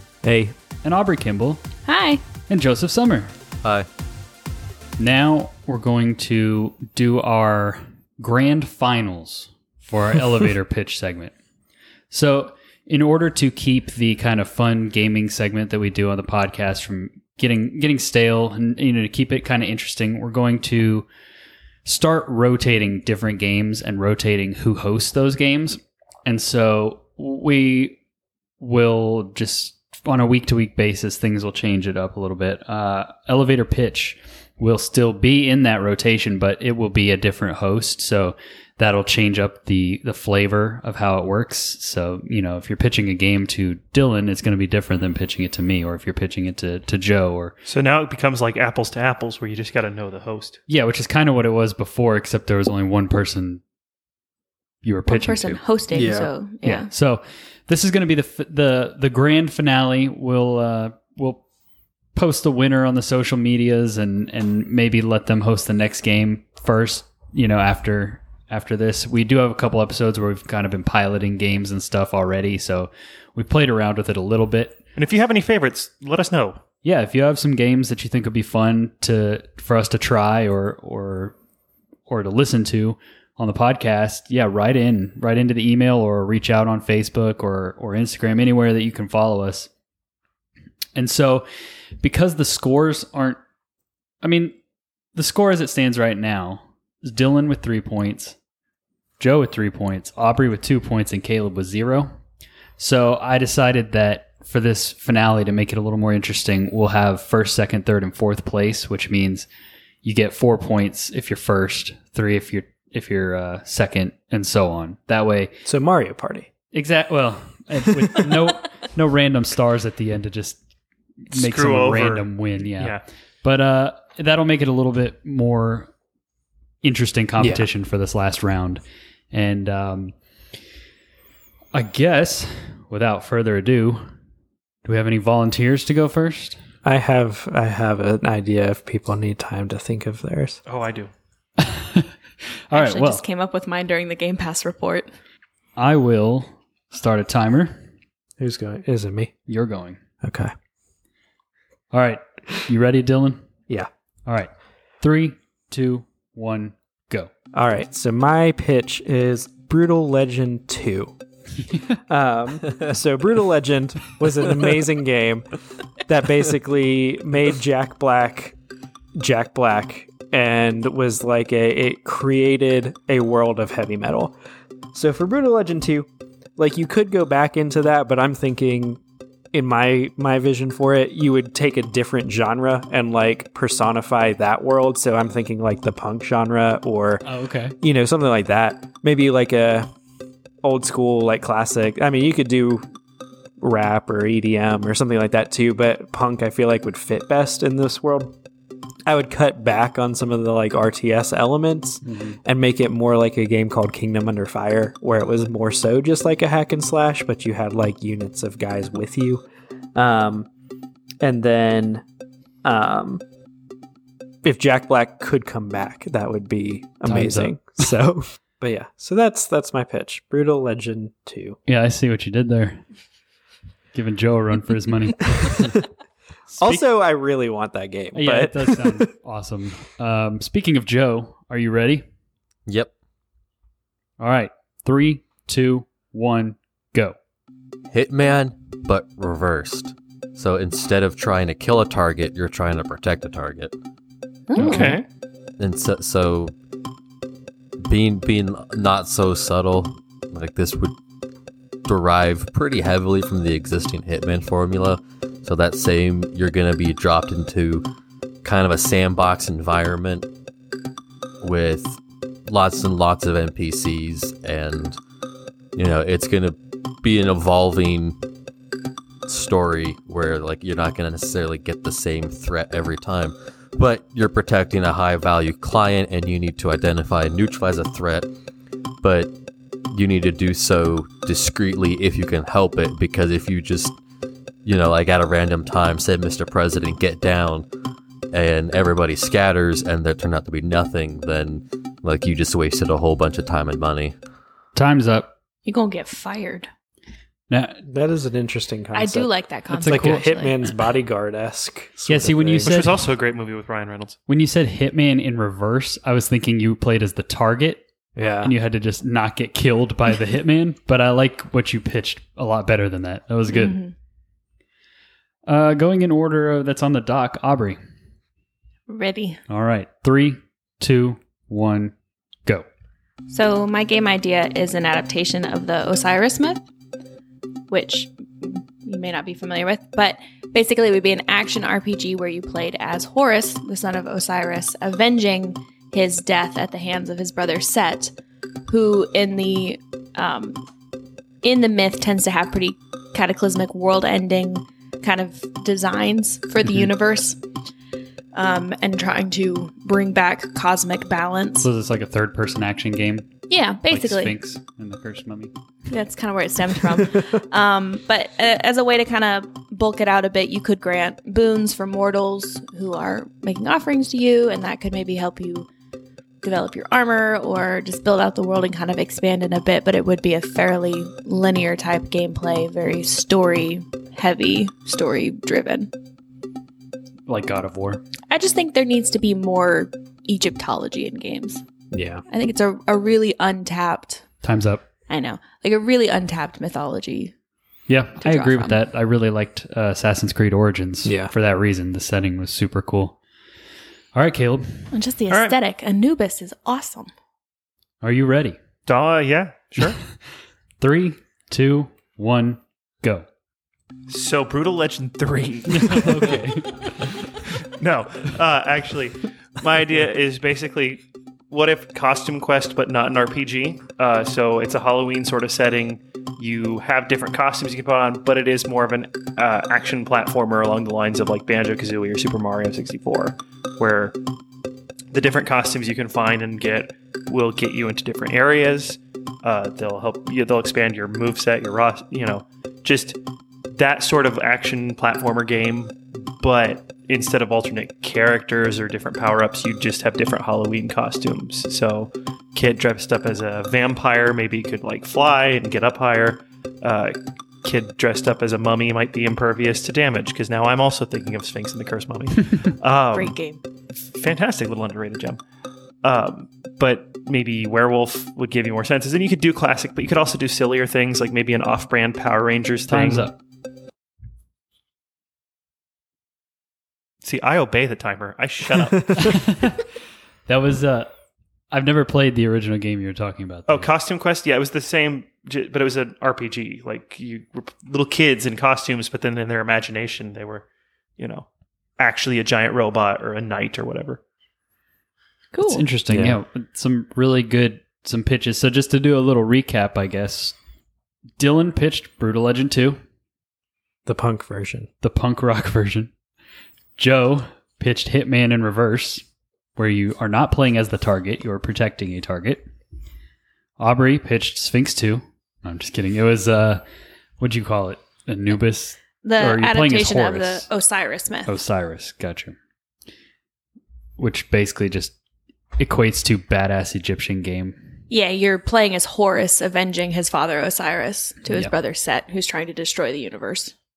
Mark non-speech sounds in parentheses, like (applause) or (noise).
Hey. and Aubrey Kimball, Hi. and Joseph Summer. Hi. Now we're going to do our grand finals for (laughs) our elevator pitch segment. So, in order to keep the kind of fun gaming segment that we do on the podcast from getting getting stale and you know to keep it kind of interesting, we're going to start rotating different games and rotating who hosts those games. And so we will just on a week to week basis, things will change it up a little bit. Uh, elevator pitch will still be in that rotation, but it will be a different host. So that'll change up the, the flavor of how it works. So, you know, if you're pitching a game to Dylan, it's going to be different than pitching it to me, or if you're pitching it to, to Joe or So now it becomes like apples to apples, where you just got to know the host. yeah, which is kind of what it was before, except there was only one person you were One pitching person to. hosting, Yeah. so yeah. Yeah. So this is going to be the f- the the grand finale. We'll uh, we'll post the winner on the social medias and and maybe let them host the next game first. You know, after after this, we do have a couple episodes where we've kind of been piloting games and stuff already. So we played around with it a little bit. And if you have any favorites, let us know. Yeah, if you have some games that you think would be fun to for us to try or or or to listen to on the podcast, yeah, write in, write into the email or reach out on Facebook or or Instagram, anywhere that you can follow us. And so, because the scores aren't, I mean, the score as it stands right now is Dylan with three points, Joe with three points, Aubrey with two points, and Caleb with zero. So I decided that for this finale to make it a little more interesting, we'll have first, second, third, and fourth place, which means you get four points if you're first, three if you're if you're uh, second, and so on. That way, So Mario Party. exact. Well, and with no (laughs) no random stars at the end to just make Screw some over. random win. Yeah. But uh, that'll make it a little bit more interesting competition for this last round. And um, I guess, without further ado, do we have any volunteers to go first? I have I have an idea if people need time to think of theirs. Oh, I do. All I right. actually Well, just came up with mine during the Game Pass report. I will start a timer. Who's going? Is it me? You're going. Okay. All right. You ready, Dylan? Yeah. All right. Three, two, one, go. All right. So my pitch is Brutal Legend 2. um, so Brutal Legend was an amazing game that basically made Jack Black Jack Black and was like a it created a world of heavy metal. So for Brutal Legend 2, like you could go back into that, but I'm thinking in my my vision for it, you would take a different genre and like personify that world. So I'm thinking like the punk genre or Oh, okay. you know something like that maybe like a old school like classic i mean you could do rap or edm or something like that too but punk i feel like would fit best in this world i would cut back on some of the like rts elements and make it more like a game called kingdom under fire where it was more so just like a hack and slash but you had like units of guys with you um, and then um, if Jack Black could come back, that would be Time's amazing. So, (laughs) but yeah, so that's that's my pitch. Brutal Legend Two. (laughs) Yeah, I see what you did there. Giving Joe a run for his money. also, I really want that game. Yeah, it but does sound (laughs) awesome. Um, speaking of Joe, are you ready? Yep. All right, three, two, one, go. Hitman, but reversed. So instead of trying to kill a target, you're trying to protect a target. Okay. And so, so being being not so subtle, like this would derive pretty heavily from the existing Hitman formula. So that same, you're gonna be dropped into kind of a sandbox environment with lots and lots of NPCs, and you know it's gonna be an evolving story where like you're not going to necessarily get the same threat every time but you're protecting a high value client and you need to identify and neutralize a threat but you need to do so discreetly if you can help it because if you just you know like at a random time said mr president get down and everybody scatters and there turned out to be nothing, then like you just wasted a whole bunch of time and money. Time's up. You're gonna get fired. Now, That is an interesting I concept. do like that That's concept. a like a actually. hitman's bodyguard esque. yeah, see when you Which was said also a great movie with Ryan Reynolds. when you said Hitman in reverse, I was thinking you played as the target yeah, and you had to just not get killed by the hitman. But I like what you pitched a lot better than that. That was good. Mhm. Uh, going in order of, that's on the dock, Aubrey. Ready. All right, three, two, one, go. So my game idea is an adaptation of the Osiris myth, which you may not be familiar with, but basically it would be an action RPG where you played as Horus, the son of Osiris, avenging his death at the hands of his brother Set, who in the um, in the myth tends to have pretty cataclysmic world-ending kind of designs for the Mhm. universe, um, and trying to bring back cosmic balance. So it's like a third-person action game, Yeah, like basically. Sphinx and the Cursed Mummy. That's kind of where it stemmed from. um, but uh, as a way to kind of bulk it out a bit, you could grant boons for mortals who are making offerings to you, and that could maybe help you develop your armor or just build out the world and kind of expand it a bit. But it would be a fairly linear type gameplay, very story heavy, story driven. like God of War. I just think there needs to be more Egyptology in games. yeah. I think it's a, a really untapped, Time's up. I know, like a really untapped mythology Yeah, I draw agree with from. that. I really liked uh, Assassin's Creed Origins Yeah. for that reason. The setting was super cool. All right, Caleb, And just the All right. aesthetic. Anubis is awesome. are you ready? Duh, yeah, sure. Three, two, one, go. so Brutal Legend 3. (laughs) okay. (laughs) no, uh, actually, my idea is basically what if Costume Quest, but not an RPG? Uh, so it's a Halloween sort of setting. You have different costumes you can put on, but it is more of an uh, action platformer along the lines of like Banjo Kazooie or Super Mario 64, where the different costumes you can find and get will get you into different areas. Uh, they'll help you. They'll expand your move set, your ros- you know, just that sort of action platformer game. But instead of alternate characters or different power ups, you just have different Halloween costumes. So, kid dressed up as a vampire maybe could like fly and get up higher. Uh, kid dressed up as a mummy might be impervious to damage because now I'm also thinking of Sphinx and the Cursed Mummy. Um, Great game. fantastic little underrated gem. Um, but maybe werewolf would give you more senses. And you could do classic, but you could also do sillier things like maybe an off-brand Power Rangers thing. (laughs) Time's up. (laughs) See, I obey the timer. I shut (laughs) up. That was. Uh, I've never played the original game you were talking about. oh, though. Costume Quest. Yeah, it was the same, j- but it was an RPG. Like you were p- little kids in costumes, but then in their imagination they were, you know, actually a giant robot or a knight or whatever. It's interesting. Yeah. Yeah. some really good some pitches. So just to do a little recap, I guess. Dylan pitched Brutal Legend 2, (laughs) The punk (laughs) version. the punk rock (laughs) version. Joe pitched Hitman in Reverse, where you are not playing as the target, you are protecting a target. Aubrey pitched Sphinx 2. No, I'm just kidding. It was uh what'd you call it? Anubis The Or you're playing as adaptation of the Horus. Osiris myth. Osiris, gotcha. Which basically just equates to badass Egyptian game. Yeah, you're playing as Horus avenging his father Osiris to his Yeah. brother Set, who's trying to destroy the universe.